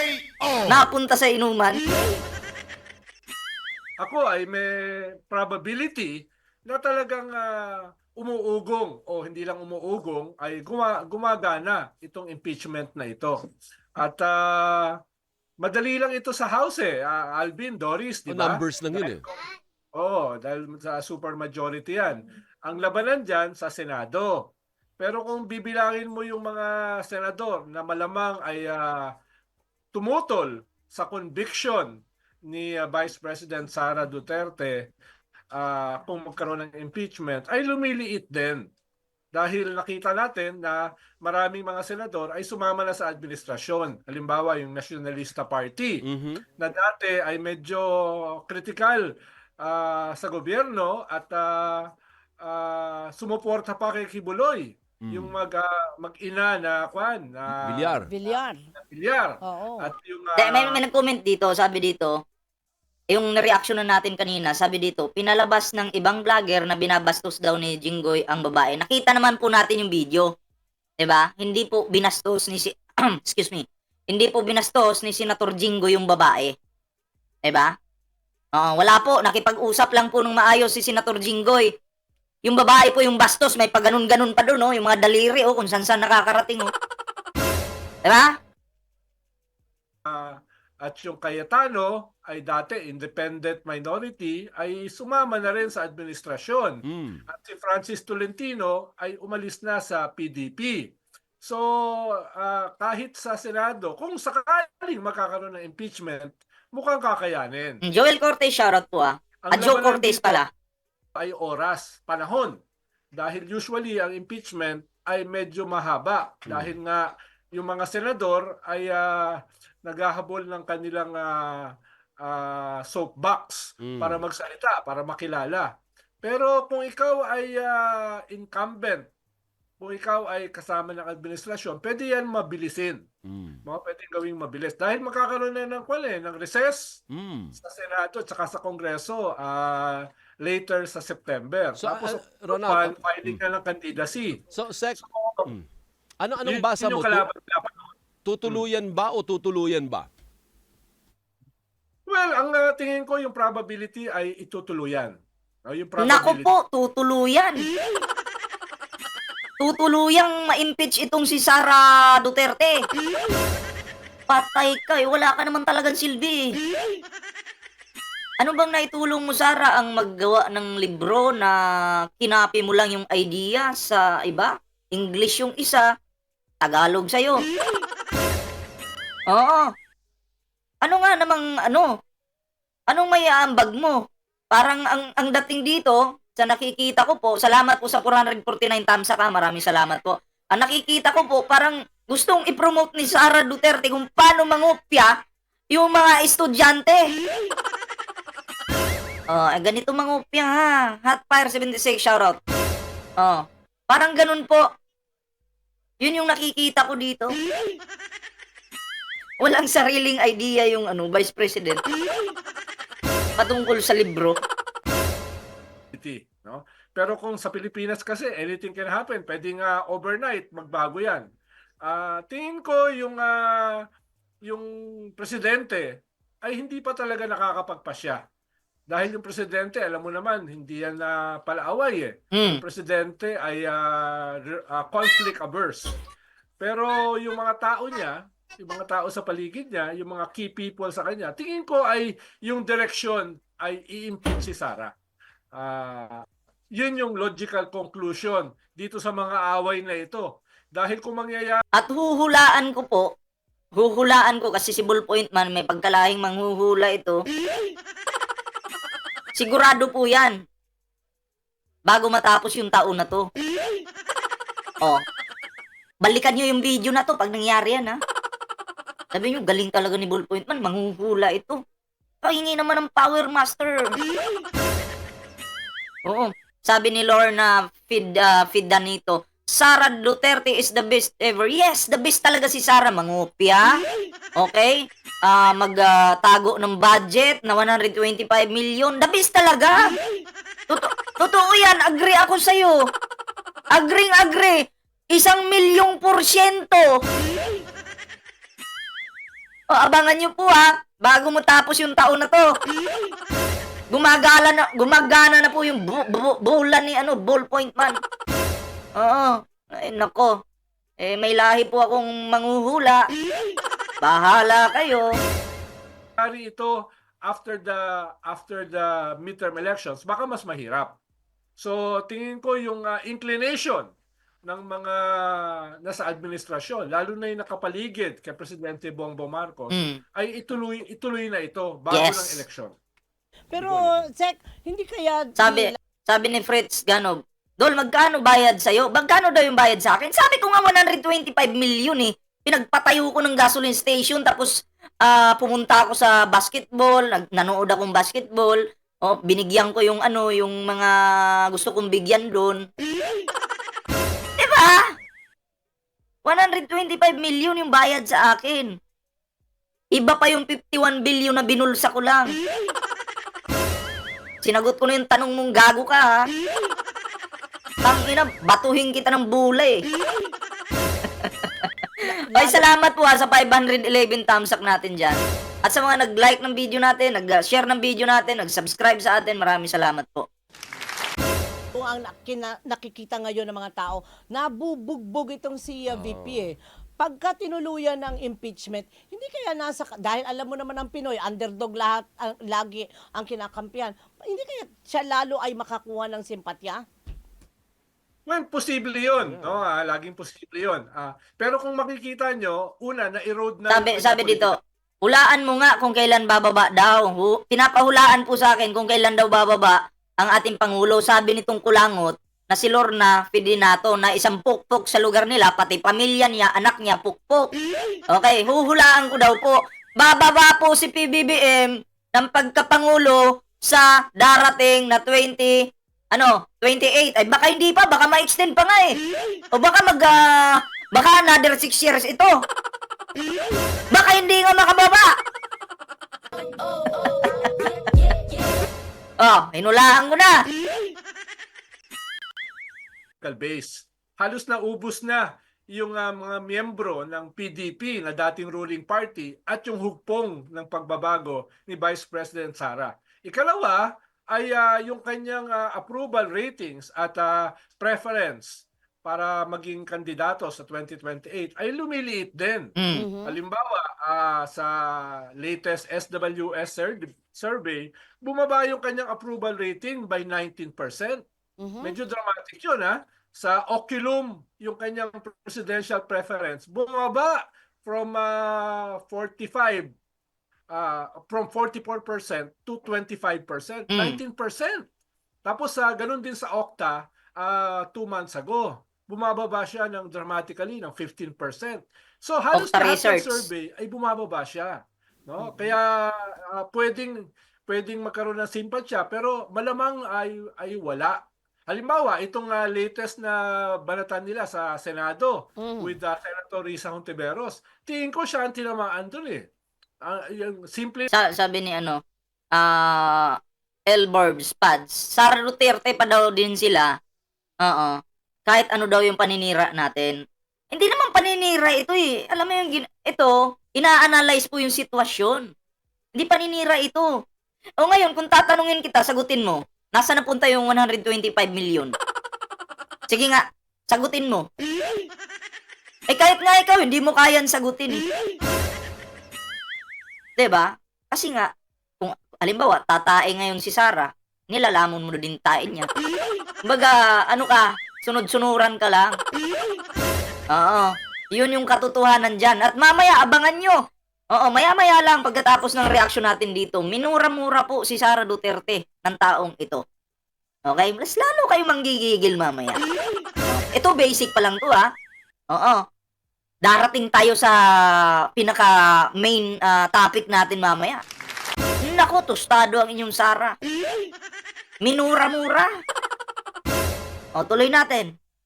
Napunta sa inuman. Ako ay may probability na talagang ah, umuugong o hindi lang umuugong ay guma- gumagana itong impeachment na ito. At ah, madali lang ito sa House eh. Ah, Alvin, Doris, di ba? numbers lang yun eh. Oo, dahil sa super majority yan. Ang labanan dyan sa Senado. Pero kung bibilangin mo yung mga senador na malamang ay ah, tumutol sa conviction ni ah, Vice President Sara Duterte ah, kung magkaroon ng impeachment, ay lumiliit din. Dahil nakita natin na maraming mga senador ay sumama na sa administrasyon. Halimbawa, yung Nationalista Party Mhm. na dati ay medyo critical ah, sa gobyerno at ah, ah, sumuporta pa kay Kibuloy Mm. yung mag ah, mag-ina na kwan na Bilyar. Bilyar. bilyar. Oo. at yung De, ah, may, may nag-comment dito sabi dito yung reaction na natin kanina sabi dito pinalabas ng ibang vlogger na binabastos daw ni Jinggoy ang babae. Nakita naman po natin yung video 'di ba hindi po binastos ni si excuse me hindi po binastos ni Senator Jinggoy yung babae 'di ba Oo, wala po nakipag-usap lang po ng maayos si Senator Jinggoy. Yung babae po yung bastos may paganon-ganon pa doon oh yung mga daliri oh kung saan-saan nakakarating oh. 'di ba at yung Cayetano ay dati independent minority ay sumama na rin sa administrasyon. Mm. At si Francis Tolentino ay umalis na sa PDP. So, ah, kahit sa Senado, kung sakaling magkakaroon ng impeachment, mukhang kakayanin. Joel Cortez shoutout po ah Ang At Joe Cortez pala. ay oras, panahon. Dahil usually ang impeachment ay medyo mahaba. Dahil nga yung mga senador ay ah, naghahabol ng kanilang ah, ah, soapbox Mm. para magsalita, para makilala. Pero kung ikaw ay ah, incumbent, kung ikaw ay kasama ng administrasyon, pwede yan mabilisin. Mm. Mga pwedeng gawing mabilis. Dahil magkakaroon na ng, kwal eh, ng recess Mm. sa Senado at saka sa Kongreso ah, later sa September. So, Tapos, October, Ronald, filing na ng candidacy. So, Sec, So, Mm. ano anong basa mo? Tutuluyan ba o tutuluyan ba? Well, ang ah, tingin ko yung probability ay itutuluyan. No, yung Nako probability. po, tutuluyan. Tutuluyang ma-impeach itong si Sara Duterte. Patay ka eh, wala ka naman talagang silbi eh. Ano bang naitulong mo, Sara, ang maggawa ng libro na kinapi mo lang yung idea sa iba? English yung isa, Tagalog sa'yo. Oo. Ano nga namang, ano? Anong may aambag mo? Parang ang, ang dating dito, sa nakikita ko po, salamat po sa 449 thumbs up, ah, maraming salamat po. Ang nakikita ko po, parang gustong i-promote ni Sara Duterte kung paano mangupya yung mga estudyante. Oh, eh, ganito mangupya ha. Hotfire 76 shoutout. Oh, parang ganun po. Yun yung nakikita ko dito. Walang sariling idea yung ano, Vice President. Patungkol sa libro. no? Pero kung sa Pilipinas kasi anything can happen, pwedeng ah, overnight magbago 'yan. Ah, tingin ko yung ah, yung presidente ay hindi pa talaga nakakapagpasya. Dahil yung presidente, alam mo naman, hindi yan na palaaway eh. Hmm. Yung presidente ay re- ah, conflict averse. Pero yung mga tao niya, yung mga tao sa paligid niya, yung mga key people sa kanya, tingin ko ay yung direction ay i-impeach si Sara. Ah, yun yung logical conclusion dito sa mga away na ito. Dahil kung mangyayari At huhulaan ko po, huhulaan ko kasi si Ballpoint Man may pagkalahing manghuhula ito. Sigurado po yan. Bago matapos yung taon na to. Oh. Balikan nyo yung video na to pag nangyari yan ha. Sabi nyo, galing talaga ni Ballpoint Man, manghuhula ito. Pahingi naman ng Power Master. Oo. Sabi ni Lorna Fid, uh, Fidanito, Sara Duterte is the best ever. Yes, the best talaga si Sara Mangupya. Okay? Ah, magtago ng budget na 125 million. The best talaga. Totoo, totoo yan. Agree ako sa'yo. Agree, agree. Isang milyong porsyento. O, abangan nyo po ha. Bago mo tapos yung taon na to. Gumagala na, gumagana na po yung bu, bu, bulan ni ano, ballpoint man. Oo. Ay, nako. Eh, may lahi po akong manghuhula. Bahala kayo. ito after the after the midterm elections, baka mas mahirap. So tingin ko yung ah, inclination ng mga nasa administrasyon, lalo na yung nakapaligid kay Presidente Bongbong Marcos, Mm. ay ituloy ituloy na ito bago Yes. ng eleksyon. Pero, Sek, hindi kaya... Sabi, sabi ni Fritz Gano, Dol, magkano bayad sa'yo? Magkano daw yung bayad sa akin? Sabi ko nga 125 million eh. Pinagpatayo ko ng gasoline station tapos ah, pumunta ako sa basketball, nag nanood akong basketball. Oh, binigyan ko yung ano, yung mga gusto kong bigyan doon. 'Di ba? 125 million yung bayad sa akin. Iba pa yung 51 billion na binulsa ko lang. Sinagot ko na yung tanong mong gago ka ha. Tangina, batuhin kita ng bula eh. Ay, salamat po ha sa 511 thumbs up natin dyan. At sa mga nag-like ng video natin, nag-share ng video natin, nag-subscribe sa atin, maraming salamat po. Kung ang nakina- nakikita ngayon ng mga tao, nabubugbog itong si uh, VP eh. Pagka tinuluyan ng impeachment, hindi kaya nasa, dahil alam mo naman ang Pinoy, underdog lahat, ang, lagi ang kinakampiyan, hindi kaya siya lalo ay makakuha ng simpatya? Well, posible 'yun, no? Ah, laging posible 'yun. Ah, pero kung makikita nyo, una na erode na Sabi, sabi dito, hulaan mo nga kung kailan bababa daw. Hu- Pinapahulaan po sa akin kung kailan daw bababa ang ating Pangulo. Sabi nitong kulangot na si Lorna Fidinato na isang pukpok sa lugar nila, pati pamilya niya, anak niya, pukpok. Okay, huhulaan ko daw po. Bababa po si PBBM ng pagkapangulo sa darating na 20 ano, 28. Ay baka hindi pa, baka ma-extend pa nga eh. O baka mag ah, baka another 6 years ito. Baka hindi nga makababa. oh, hinulaan ko na. political base. Halos na ubos na yung ah, mga miyembro ng PDP na dating ruling party at yung hugpong ng pagbabago ni Vice President Sara. Ikalawa ay ah, yung kanyang ah, approval ratings at ah, preference para maging kandidato sa 2028 ay lumiliit din. Mm. Halimbawa, ah, sa latest SWS sur- survey, bumaba yung kanyang approval rating by 19%. Mhm. Medyo dramatic yun ha. Sa Oculum, yung kanyang presidential preference, bumaba from ah, 45 ah, from 44% to 25%, Mm. 19%. Tapos sa ganun din sa Okta, ah, two months ago, bumababa siya ng dramatically ng 15%. So halos Okta lahat ng survey ay bumababa siya. No? Kaya ah, pwedeng pwedeng magkaroon ng simpatya pero malamang ay ay wala Halimbawa, itong ah, latest na banatan nila sa Senado Mm. with uh, Senator Risa Hontiveros, tingin ko siya ang tinamaan doon eh. Ah, yung simple Sa, sabi ni ano, ah, Elborb Spads, Sara Duterte pa daw din sila. Oo. Kahit ano daw yung paninira natin. Hindi naman paninira ito eh. Alam mo yung, ito, ina-analyze po yung sitwasyon. Hindi paninira ito. O ngayon, kung tatanungin kita, sagutin mo, nasa napunta yung 125 million? Sige nga, sagutin mo. Eh kahit nga ikaw, hindi mo kayan sagutin eh. ba? Kasi nga, kung halimbawa, tatae ngayon si Sara, nilalamon mo na din tae niya. Kumbaga, ano ka, sunod-sunuran ka lang. Oo. Yun yung katotohanan dyan. At mamaya, abangan nyo. Oo, maya-maya lang pagkatapos ng reaksyon natin dito, minura-mura po si Sara Duterte ng taong ito. Okay? Mas lalo kayo manggigigil mamaya. Ito basic pa lang to ha. Oo. Darating tayo sa pinaka main ah, topic natin mamaya. Nako, tostado ang inyong Sara. Minura-mura. O, tuloy natin.